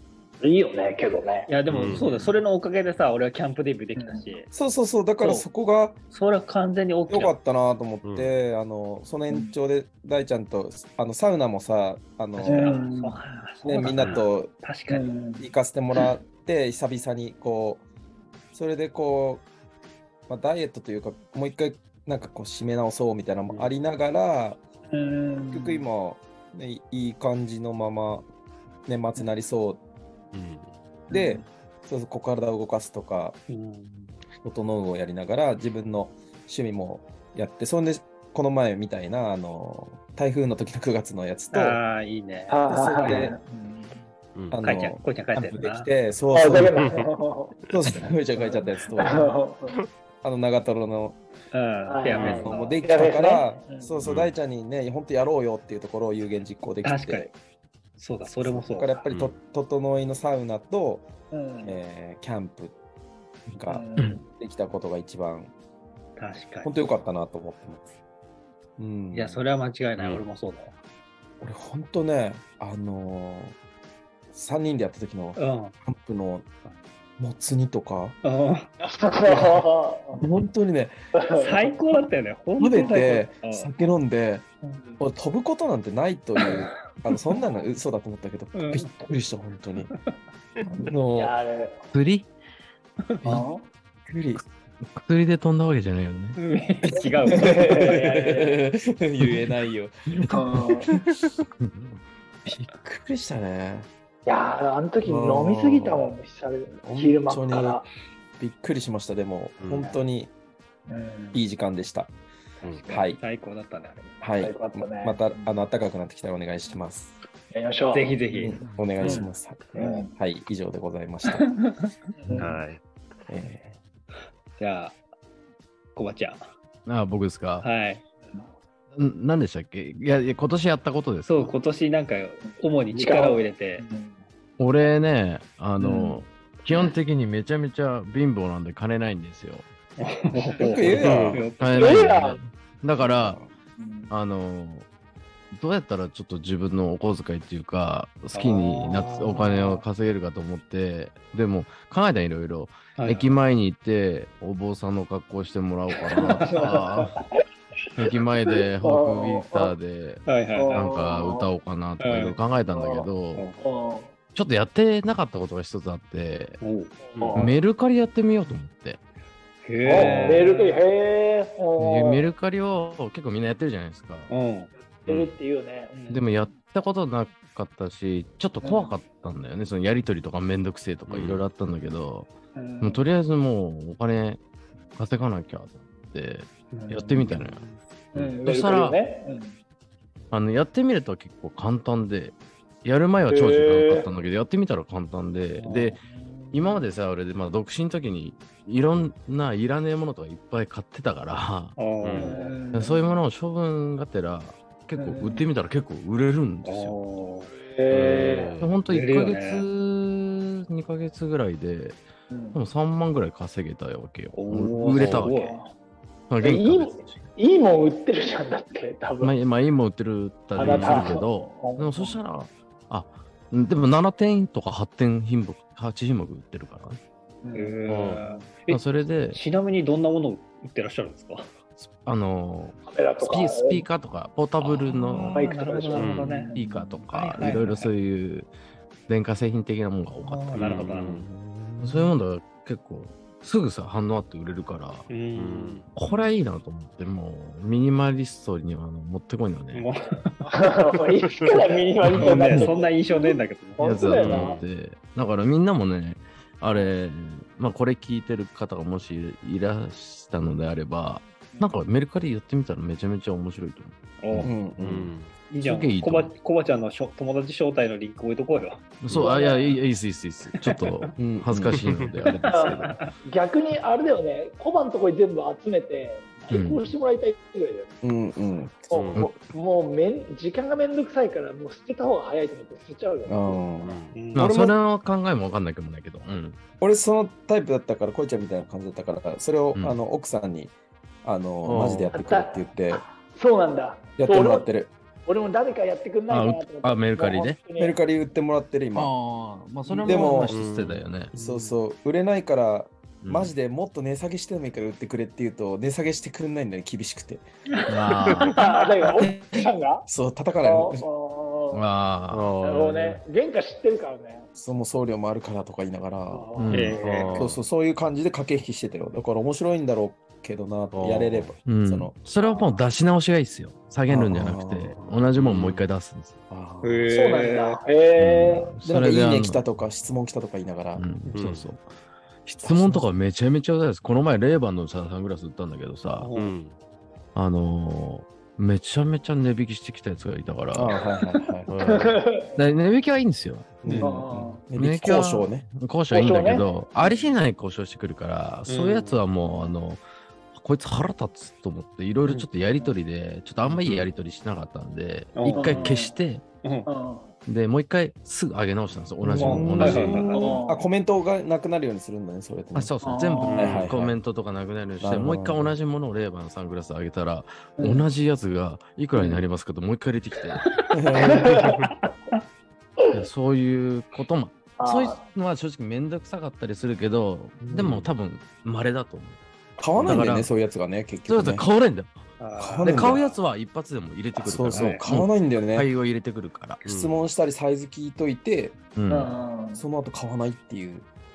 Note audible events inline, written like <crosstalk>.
いいよね、けどねい。やでも、うんそうだよそれのおかげでさ俺はキャンプデビューできたし、そうそうそうだからそうそこがそれは完全に大き良なかったなと思って、あのその延長で大ちゃんとあのサウナもさあの、確かね、に、うんそうあーそうだみんなと確かに、行かせてもらって久々にこうそれでこう、まあ、ダイエットというかもう一回なんかこう締め直そうみたいなのもありながら、結結局、今、ね、いいい感じのまま年末になりそううん。で、そうそうこう体を動かすとかうん整うをやりながら自分の趣味もやってそんでこの前みたいなあの台風の時の9月のやつとあああいいねああ、そうはいでうんのかいちゃんこいちゃん帰っキャてンプるでなきてそうあそだけうだ。そうそうめちゃ書いちゃったやつ <laughs> とあの長瀞のうんフェアフェスものうもうできたから、うんそうそうう、ん大ちゃんにね、本当やろうよっていうところを有言実行できて、確かにそうだそれもそうだからやっぱりと、うん整いのサウナと、うんえーキャンプうがんできたことが一番、確か本に当良かったなと思ってます。うん、いやそれは間違いない、うん俺もそうだよ俺、本当ね、あの3人でやった時のキャンプのもつ煮とか、うん、うん、本当にね、最高だったよね本当食べに最て高、酒飲んで、うん俺飛ぶことなんてないという、あのそんなの嘘だと思ったけど、うんびっくりした、本 <laughs> 当に。あのいやあれ釣りうんびっくり。釣りで飛んだわけじゃないよ <laughs> ね。うん違ういやいやいやいや <laughs> 言えないよ。うんびっくりしたね。いやーあの時飲みすぎたもん、久々昼間から。びっくりしました。でも、うん本当にうんいい時間でした。うんはい。最高だったねあれはい。よかったねまた、あの、暖かくなってきたらお願いします。やりましょう。ぜひぜひ。お願いします。うんはい。以上でございました。うんはい。えじゃあ、コバちゃん。ああ、僕ですか。はい。ん何でしたっけいやいや、今年やったことですそかう、今年なんか、主に力を入れて。俺ね、あの、基本的にめちゃめちゃ貧乏なんで金ないんですよ。そく言うよ金ないんうやで、だから、うんあの、どうやったらちょっと自分のお小遣いっていうか、好きになあっーお金を稼げるかと思って、でも考えたんいろいろ、はい駅前に行って、お坊さんの格好してもらおうかなと <laughs> か、駅前でフォークギターではいはいはいなんか歌おうかなとかいろいろ考えたんだけど、うんちょっとやってなかったことが一つあって、おううんメルカリやってみようと思って。へおメルクリ、へえ。でメルルカリを結構みんなやってるじゃないですか。うん。クリっていうね。うんでもやったことなかったし、ちょっと怖かったんだよね。そのやりとりとかめんどくせえとかいろいろあったんだけど、うんもうとりあえずもうお金稼がなきゃと思ってやってみたのよ。うんそしたらメルクリねあのやってみると結構簡単で、やる前は超時間かかったんだけど、やってみたら簡単で、で、今までさ、俺で、まあ、独身の時にいろんないらねえものとかいっぱい買ってたかあうーんら、そういうものを処分がてら、結構売ってみたら結構売れるんですよ。おーへほんと売れ1るヶよね月、2ヶ月ぐらいで、でーうんも3万ぐらい稼げたわけよ。おー売れたわすごいけ。まあ、え原価は別いにいいもん売ってるじゃんだって、多分。まあ、まあ、今売ってるったりもするけどあなた、でもそしたら、あ、でも7点とか8点品目、8品目売ってるからね。うんへーえまあそれで、ちなみにどんなものを売ってらっしゃるんですかあのカメラスとかピ、スピーカーとか、ポータブルのマイクとかでしょなるほどなるほどねスピーカーとはいはかいは、いいろいろそういう電化製品的なものが多かったあーり。なるほどなるほうんそういうものが結構、すぐさ反応あって売れるから、ううんん。これはいいなと思って、もうミニマリストにはあの持ってこいのね、も <laughs> いつからミニマリストうになってね、るそんな印象ねえんだけどね。本やつ当だだとよ思なっ。て、だからみんなもね、あれ、まあこれ聞いてる方がもしいらしたのであれば、なんかメルカリやってみたらめちゃめちゃ面白いと思おうーんううんん。いいじゃん。すげえいいとコ思バうコバちゃんのしょ友達招待のリンク置いとこうよ。う。そう、あ、いや、いいいいです、いいです、いいです。ちょっとうん恥ずかしいのであれです逆にあれだよね、小判のとこに全部集めて、結婚してもらいたいぐらいだよね。うんうんもううんもうもうめん時間がめんどくさいから、もう捨てた方が早いと思って捨てちゃうようね。んうんけど、まあ俺もそれの考えもわかんないかもないけど、うん。俺そのタイプだったから、こいちゃんみたいな感じだったから、それを、うんあの奥さんにあのあーマジでやってくれって言って、そうなんだ。やってもらってる。る。俺も誰かやってくんないかなと思って。あうあメルカリねメルリ。カリ売ってもらってる今。ああ、まあそれもでもまあ一つ手だよね。そうそう、売れないから、マジでもっと値下げしてもいいから売ってくれって言うと、値下げしてくれないんだよ、厳しくて。ああ、だから奥さんがそう、叩かあないあの。ーあああーなるほどね。原価知ってるからね。そうもう送料もあるからとか言いながら、うんええーそうそう、そういう感じで駆け引きしてたよ。だから面白いんだろうけどなって、やれれば。ー、うん、そのそれはもう出し直しがいいっすよ。下げるんじゃなくて、あ同じもんもう一回出すんですよ。あへーーそうなんだ。へうんで、なんかいいあのね来たとか、質問来たとか言いながら。うんうんそうそう。質問とかめちゃめちゃうざいです。この前、レーバンのさサングラス売ったんだけどさ、ううんん。あのーめちゃめちゃ値引きしてきたやつがいたかああ、ら、はい <laughs> はいはい。え。で値引きはいいんですよ。うんあうん値引き交渉ね。交渉はいいんだけど、ありしない交渉してくるから、そういうやつはもう、あの、こいつ腹立つと思って、いろいろちょっとやりとりで、ちょっとあんまいいやりとりしなかったんで、うん一回消して、うんうんで、もう一回すぐ上げ直したんですよ。同じうもんの、同じはいはいもの。はいあ、コメントがなくなるようにするんだね、それってね。<laughs> あそうそうあー全はいはいはい部コメントとかなくなるようにしなてるほもどう一回同じものをレーバーのサングラス上げたら、うん同じやつがいくらになりますかともう一回出てきて、いやそういうこともそういうのは正直めんどくさかったりするけど、うんでも多分稀だと思う買わないんだよだかね、らそういうやつがね、結そうい局ねうやつ。は買われんだよあ買ーわなでいんだ買うやつは一発でも入れてくるかそらうそうね、買わないんだよね。買を入れてくるから、質問したり、サイズ聞いといて、うんうんその後買わないっていう。